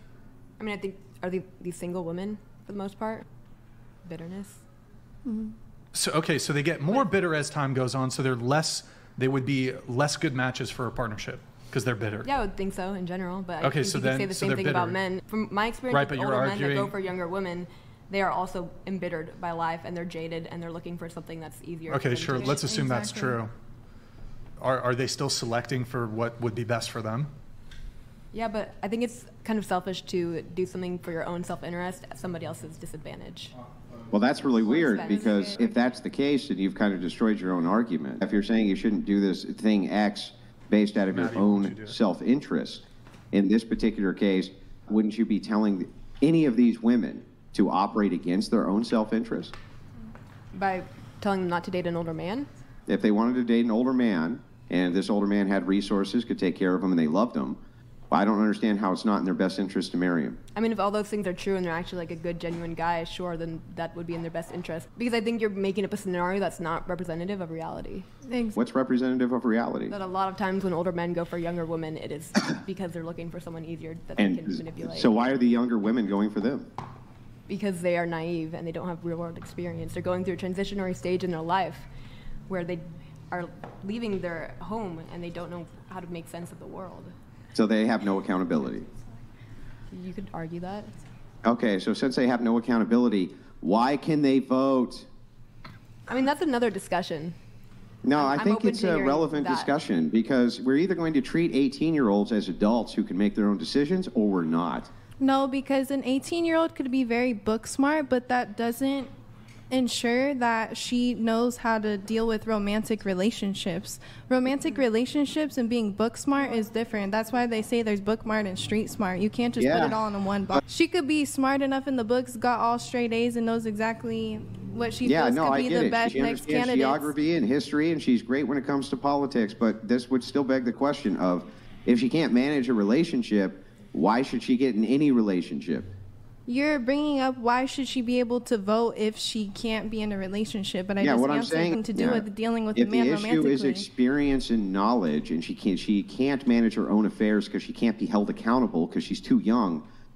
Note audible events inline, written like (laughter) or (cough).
I mean, I think are they these single women for the most part? Bitterness. Mm-hmm. So okay, so they get more bitter as time goes on, so they're less. They would be less good matches for a partnership because they're bitter. Yeah, I would think so in general. But I think so you can say the so same they're thing about men. From my experience Right, with but you're older men that go for younger women, they are also embittered by life and they're jaded and they're looking for something that's easier. Okay, sure. Let's do. assume that's true. Are are they still selecting for what would be best for them? Yeah, but I think it's kind of selfish to do something for your own self-interest at somebody else's disadvantage. Well, that's really weird because if that's the case, then you've kind of destroyed your own argument. If you're saying you shouldn't do this thing X based out of your Maddie, why would you own self interest, in this particular case, wouldn't you be telling any of these women to operate against their own self interest? By telling them not to date an older man, If they wanted to date an older man and this older man had resources, could take care of them, and they loved him, I don't understand how it's not in their best interest to marry him. I mean, if all those things are true and they're actually like a good, genuine guy, sure, then that would be in their best interest. Because I think you're making up a scenario that's not representative of reality. Ex- What's representative of reality? That a lot of times when older men go for younger women, it is (coughs) because they're looking for someone easier that they can And manipulate. so, why are the younger women going for them? because they are naive and they don't have real world experience. They're going through a transitionary stage in their life where they are leaving their home and they don't know how to make sense of the world. So they have no accountability. You could argue that. Okay, so since they have no accountability, why can they vote? I mean, that's another discussion. No, I'm- I think it's a relevant that. discussion because we're either going to treat 18 year olds as adults who can make their own decisions or we're not. No, because an 18 year old could be very book smart, but that doesn't ensure that she knows how to deal with romantic relationships. Romantic mm-hmm. relationships and being book smart is different. That's why they say there's book smart and street smart. You can't just Yeah. put it all in one box. She could be smart enough in the books, got all straight A's, and knows exactly what she yeah, feels no, could I be the it. best she next candidate. geography and history, and she's great when it comes to politics. But this would still beg the question of if she can't manage a relationship, why should she get in any relationship? You're bringing up why should she be able to vote if she can't be in a relationship? But I yeah, just what I'm answered saying something to do yeah. with dealing with if a man the issue romantically. is experience and knowledge, and she can't she can't manage her own affairs because she can't be held accountable because she's too young,